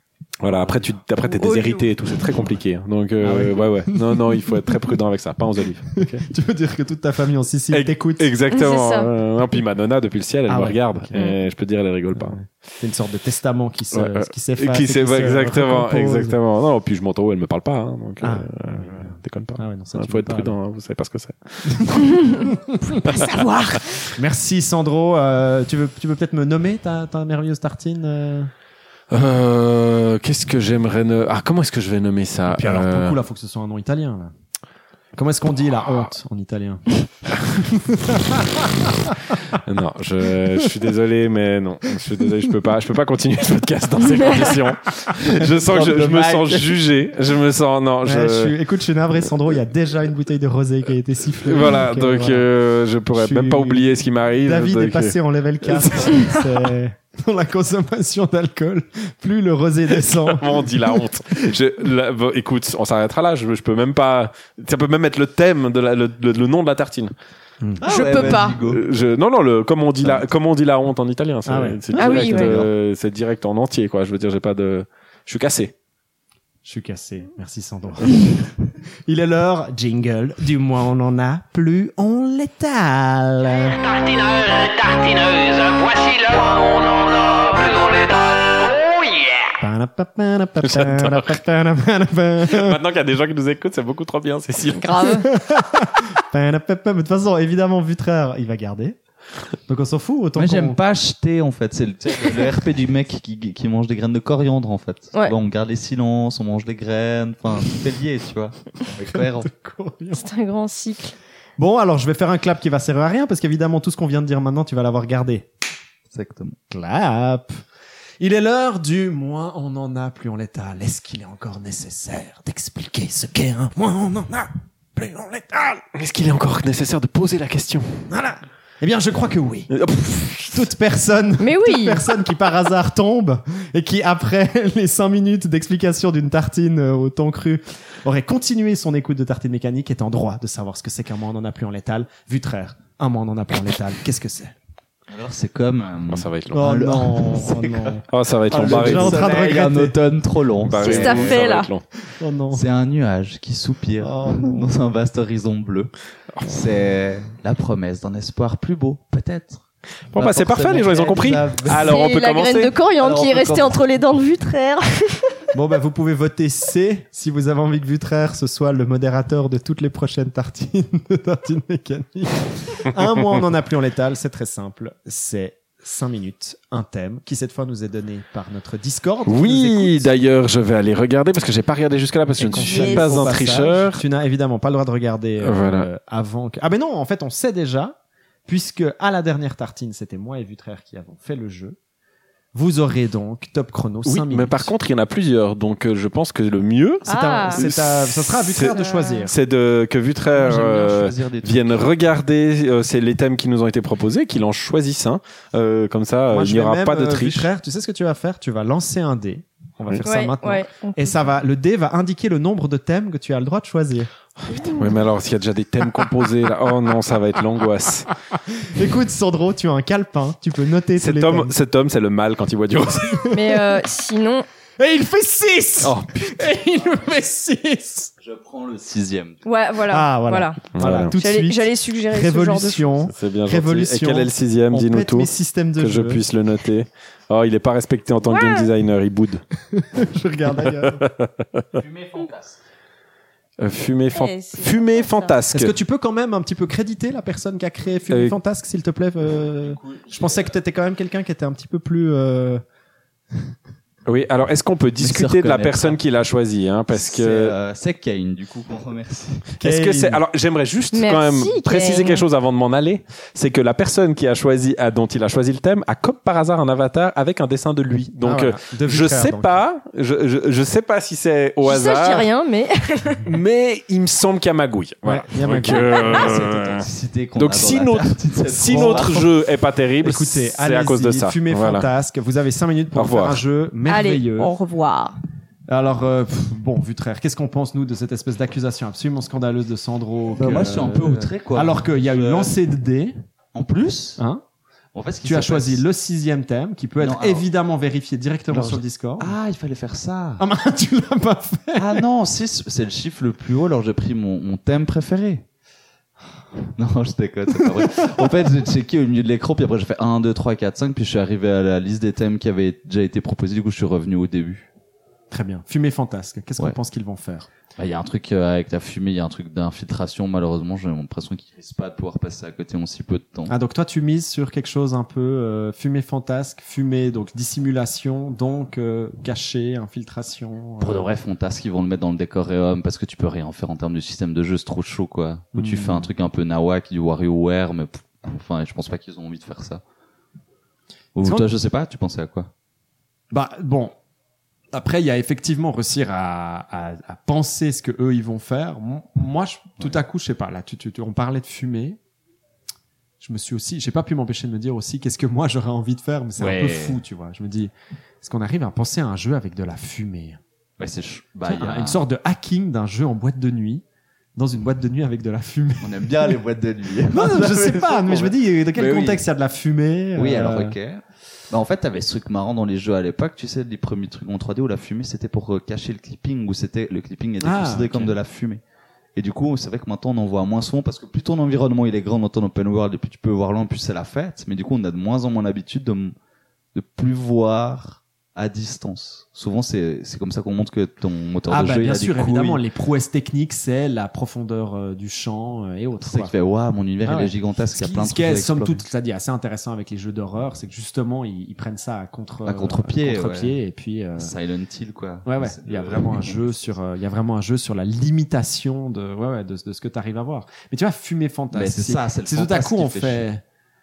voilà après tu après t'es Oh, déshérité et tout c'est très compliqué hein. donc Ah euh, ouais ouais non non il faut être très prudent avec ça pain aux olives Tu veux dire que toute ta famille en Sicile Ex- t'écoute exactement C'est ça. Euh, non, puis ma nonna depuis le ciel elle Ah me ouais, regarde ok. et je peux te dire elle rigole pas C'est une sorte de testament qui se Ouais, ouais. qui et s'efface. qui et c'est se exactement recompose. exactement non puis je m'entends où elle me parle pas hein, donc Ah. euh, euh, déconne pas Ah ouais, non, ça, tu faut peux être pas, prudent hein, vous savez pas ce que c'est Merci Sandro. Euh, tu veux, tu veux peut-être me nommer ta, ta merveilleuse tartine euh Euh, qu'est-ce que j'aimerais ne... Ah, comment est-ce que je vais nommer ça Puis alors, pour Euh, le coup, là, faut que ce soit un nom italien. Là. Comment est-ce qu'on dit la honte en italien Non, je, je suis désolé, mais non, je suis désolé, je peux pas, je peux pas continuer ce podcast dans ces conditions. Je sens que je, je me sens jugé, je me sens non, je, Ouais, Eh, je suis- Écoute, je suis navré, Sandro. Il y a déjà une bouteille de rosé qui a été sifflée. voilà, euh, donc voilà. euh, je pourrais Je même pas suis- oublier ce qui m'arrive. David donc, est passé en level 4 c'est- dans la consommation d'alcool. Plus le rosé descend. euh, On dit la honte. Je, la- bah, écoute, on s'arrêtera là. Je, je peux même pas. Ça peut même être le thème de la- le, le- le nom de la tartine. Je peux pas. Euh, je- non, non, le, comme on dit la, comme on dit la honte en italien, c'est Ah ouais. c'est Ah oui, direct, ouais. euh, c'est direct en entier, quoi. Je veux dire, j'ai pas de, je suis cassé. Je suis cassé. Merci, Sandro. Il est l'heure. Jingle. Du moins, on en a. Plus on l'étale. Tartineuse, tartineuse, voici l'heure où on en a plus on les donne. Oh yeah! Maintenant qu'il y a des gens qui nous écoutent, c'est beaucoup trop bien, Cécile. Grave. Mais de toute façon, évidemment, Vutreur, il va garder. Donc on s'en fout autant Moi, qu'on- j'aime pas acheter en fait. C'est le, tu sais, le RP du mec qui, qui mange des graines de coriandre en fait. Ouais. Là, on garde les silences, on mange des graines. Enfin, tout est lié, tu vois. C'est cohérent. C'est un grand cycle. Bon, alors je vais faire un clap qui va servir à rien parce qu'évidemment tout ce qu'on vient de dire maintenant, tu vas l'avoir gardé. Exactement. Clap. Il est l'heure du moins on en a, plus on l'étale. Est-ce qu'il est encore nécessaire d'expliquer ce qu'est un moins on en a, plus on l'étale Est-ce qu'il est encore nécessaire de poser la question Euh, Voilà. Eh bien, je crois que oui. Toute personne Mais toute oui. personne qui par hasard tombe et qui après les cinq minutes d'explication d'une tartine euh, au temps cru aurait continué son écoute de tartine mécanique est en droit de savoir ce que c'est qu'un mois on en a plus en létal. Vutraire, un mois on en a plus en létal. Qu'est-ce que c'est Alors, c'est comme. euh, Ah, ça va être long. Oh le- non, oh c'est non, Oh, ça va être Oh, long. le Barrez-vous. gens en train de soleil, un regretter. automne trop long. Barrez-vous, Qu'est-ce que t'as ça fait, va là être long. oh non. C'est un nuage qui soupire Oh non. dans un vaste horizon bleu. Oh. C'est la promesse d'un espoir plus beau, peut-être. Bon, Pas bah, c'est parfait, les gens, forcément ils ont compris. réalisable. Alors, on C'est peut la graine de commencer. coriandre Alors, qui on est peut restée commencer. entre les dents de Vutraire. Bon bah vous pouvez voter C si vous avez envie que Vutraire ce soit le modérateur de toutes les prochaines tartines de tartines mécaniques. Un mois on en a plus en létal, c'est très simple, c'est cinq minutes, un thème qui cette fois nous est donné par notre Discord. qui nous Oui, écoute. d'ailleurs, je vais aller regarder parce que j'ai pas regardé jusque-là parce que je ne qu'on suis fait pas au un passage. tricheur. Tu n'as évidemment pas le droit de regarder euh, Voilà. euh, avant que. Ah mais non, en fait, on sait déjà, puisque à la dernière tartine, c'était moi et Vutraire qui avons fait le jeu. Vous aurez donc top chrono Oui, 5 minutes. mais par contre, il y en a plusieurs, donc euh, je pense que le mieux, c'est à- Ah. c'est à- ça sera à Vutraire de C'est- choisir. c'est de que J'aime Vutraire bien euh, choisir des trucs. vienne regarder euh, c'est les thèmes qui nous ont été proposés, qu'il en choisisse un. Euh, comme ça, Moi, euh, je il n'y vais aura même, pas de euh, triche. Mm. Vutraire, tu sais ce que tu vas faire Tu vas lancer un dé. On va Oui. faire ça maintenant. Et ça va, le dé va indiquer le nombre de thèmes que tu as le droit de choisir. Oui, mais alors, s'il y a déjà des thèmes composés, là, oh non, ça va être l'angoisse. Écoute, Sandro, tu as un calepin, tu peux noter tous les Cet homme, thèmes. cet homme, c'est le mal quand il boit du rosé. Mais euh, sinon, Et il fait 6 Oh, Et il fait 6 Je prends le sixième. ouais, voilà. Ah, voilà. voilà. Voilà, tout de J'allais suite. j'allais suggérer ce genre de Révolution. C'est bien Révolution. gentil. Et quel est le sixième On Dis-nous pète tout. mes systèmes de Que je jeu. puisse le noter. Oh, il est pas respecté en tant que game designer, il boude. je regarde ailleurs. Euh, Fumée, fan- Eh, c'est Fumée sympa, ça. fantasque. Est-ce que tu peux quand même un petit peu créditer la personne qui a créé Fumée Euh, Fantasque, s'il te plaît euh, Je pensais que t'étais quand même quelqu'un qui était un petit peu plus... euh, Oui, alors est-ce qu'on peut discuter de la reconnaître. personne qui l'a choisi hein, Parce C'est, que. euh, c'est Kane, du coup, qu'on remercie. Est-ce que Kane. c'est alors j'aimerais juste Merci, quand même Kane. préciser quelque chose avant de m'en aller, c'est que la personne qui a choisi à dont il a choisi le thème a comme par hasard un avatar avec un dessin de lui. Ah, Donc voilà. euh, De je Vicaire, sais donc. pas, je, je je sais pas si c'est au Je sais, je dis hasard, rien, mais mais il me semble qu'il y a magouille. Voilà. Ouais, il y a ma Donc, euh, Cette authenticité qu'on Donc a dans si la notre- tartine, c'est si trop notre rare. jeu est pas terrible, Écoutez, c'est allez à cause de ça. Fumée Voilà. fantasque. Vous avez 5 minutes Au pour faire revoir. un jeu allez, merveilleux. au revoir. Alors, euh, pff, bon, Vutraire, qu'est-ce qu'on pense, nous, de cette espèce d'accusation absolument scandaleuse de Sandro Bah, que- moi, je suis un peu outré, quoi. Ah. Alors qu'il y a une Euh, lancée de dés, En plus, hein en fait, ce qui tu as s'est choisi passé- le sixième thème, qui peut être Non, alors- évidemment vérifié directement Alors, sur je- le Discord. Ah, il fallait faire ça. Ah, mais tu l'as pas fait Ah non, 6, c'est le chiffre le plus haut, alors j'ai pris mon, mon thème préféré. Non, je déconne, c'est pas vrai. En fait, j'ai checké au milieu de l'écran, puis après j'ai fait 1, 2, 3, 4, 5, puis je suis arrivé à la liste des thèmes qui avaient déjà été proposés, du coup je suis revenu au début. Très bien. Fumée fantasque. Qu'est-ce qu'on Ouais. pense qu'ils vont faire Bah, Il y a un truc euh, avec la fumée, il y a un truc d'infiltration. Malheureusement, j'ai l'impression qu'ils risquent pas de pouvoir passer à côté en si peu de temps. Ah, donc toi, tu mises sur quelque chose un peu euh, fumée fantasque, fumée, donc dissimulation, donc euh, caché, infiltration. euh. Pour de vrai, Fontasque, ils vont le mettre dans le décor homme parce que tu peux rien faire en termes de système de jeu, c'est trop chaud, quoi. Ou tu Hmm. fais un truc un peu nawak, du WarioWare, mais pff, enfin, je pense pas qu'ils ont envie de faire ça. Ou Sinon- toi, je sais pas, tu pensais à quoi Bah bon. Après, il y a effectivement réussir à, à, à penser ce que eux ils vont faire. M- Moi, je- tout à coup, je sais pas. Là, tu, tu, tu- on parlait de fumée. Je me suis aussi, j'ai pas pu m'empêcher de me dire aussi qu'est-ce que moi j'aurais envie de faire, mais c'est Ouais. un peu fou, tu vois. Je me dis, est-ce qu'on arrive à penser à un jeu avec de la fumée Bah, c'est ch- bah, il y Tiens, a... Une sorte de hacking d'un jeu en boîte de nuit, dans une boîte de nuit avec de la fumée. On aime bien les boîtes de nuit. Non, non, je sais pas, mais je me dis, dans quel Mais oui. contexte il y a de la fumée Oui, euh, alors ok. Bah, en fait, t'avais ce truc marrant dans les jeux à l'époque, tu sais, les premiers trucs en 3D où la fumée c'était pour euh, cacher le clipping, où c'était le clipping était Ah, considéré ok. comme de la fumée. Et du coup, c'est vrai que maintenant on en voit moins souvent parce que plus ton environnement il est grand dans ton open world et plus tu peux voir loin, plus c'est la fête. Mais du coup, on a de moins en moins l'habitude de, m- de plus voir à distance. Souvent, c'est c'est comme ça qu'on montre que ton moteur Ah de bah jeu il bien a sûr, des couilles. évidemment, les prouesses techniques, c'est la profondeur euh, du champ euh, et autres. C'est ça quoi. qui fait waouh, mon univers Ah il ouais. est gigantesque, Ce il y a qui- plein de ce trucs qui à est somme explorer. toute, c'est-à-dire assez intéressant avec les jeux d'horreur, c'est que justement ils, ils prennent ça à contre À contre-pied, contre-pied, et puis euh, Silent Hill quoi. ouais ouais, C'est- il y a vraiment un jeu sur euh, il y a vraiment un jeu sur la limitation de ouais, ouais de, de ce que tu arrives à voir. Mais tu vois, fumée Mais fantastique. Bah, c'est ça, c'est le C'est tout à fantasme coup qui on fait.